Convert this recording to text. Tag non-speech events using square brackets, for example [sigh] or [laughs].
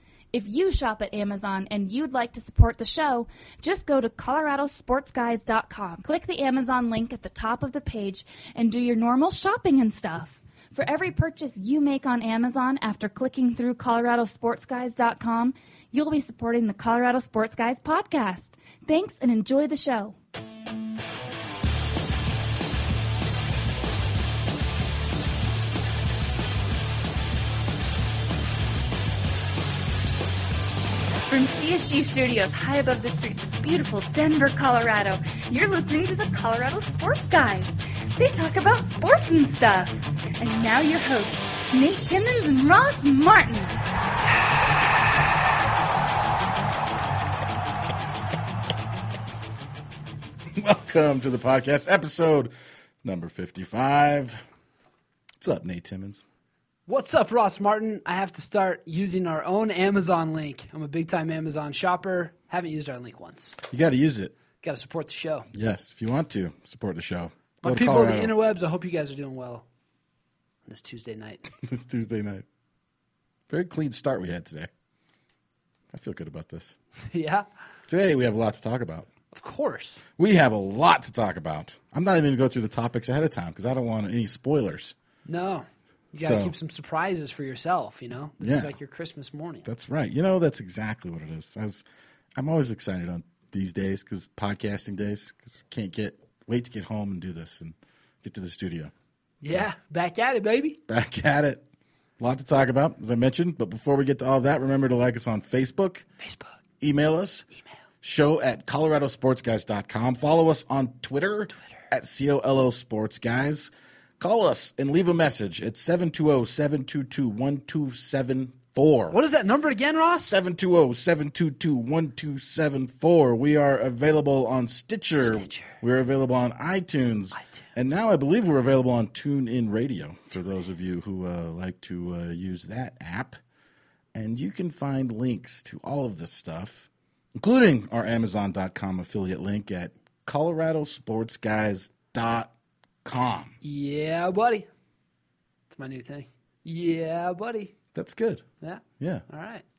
If you shop at Amazon and you'd like to support the show, just go to coloradosportsguys.com. Click the Amazon link at the top of the page and do your normal shopping and stuff. For every purchase you make on Amazon after clicking through coloradosportsguys.com, you'll be supporting the Colorado Sports Guys podcast. Thanks and enjoy the show. From CSG Studios, high above the streets of beautiful Denver, Colorado, you're listening to the Colorado Sports Guys. They talk about sports and stuff. And now your hosts, Nate Timmons and Ross Martin. Welcome to the podcast, episode number 55. What's up, Nate Timmons? What's up, Ross Martin? I have to start using our own Amazon link. I'm a big time Amazon shopper. Haven't used our link once. You got to use it. Got to support the show. Yes, if you want to support the show. Go My to people of the Colorado interwebs, I hope you guys are doing well on this Tuesday night. [laughs] [laughs] this Tuesday night. Very clean start we had today. I feel good about this. yeah, Today we have a lot to talk about. of course. We have a lot to talk about. I'm not even going to go through the topics ahead of time because I don't want any spoilers. No, you got to So- keep some surprises for yourself, you know? This is Yeah. like your Christmas morning. That's right. You know, that's exactly what it is. I was, I'm always excited on these days because podcasting days because can't get wait to get home and do this and get to the studio. [laughs] Yeah, back at it, baby. Back at it. A lot to talk about, as I mentioned. But before we get to all of that, remember to like us on Facebook, Facebook. email us, email. show at coloradosportsguys.com. Follow us on Twitter, at COLO Sports Guys. Call us and leave a message at 720 722 1274. What is that number again, Ross? oh, 720-722-1274. We are available on Stitcher. Stitcher. We're available on iTunes. And now I believe we're available on TuneIn Radio for those of you who uh, like to uh, use that app. And you can find links to all of this stuff, including our Amazon.com affiliate link at coloradosportsguys.com. Yeah, buddy. It's my new thing. Yeah, buddy. That's good. Yeah, Yeah. all right.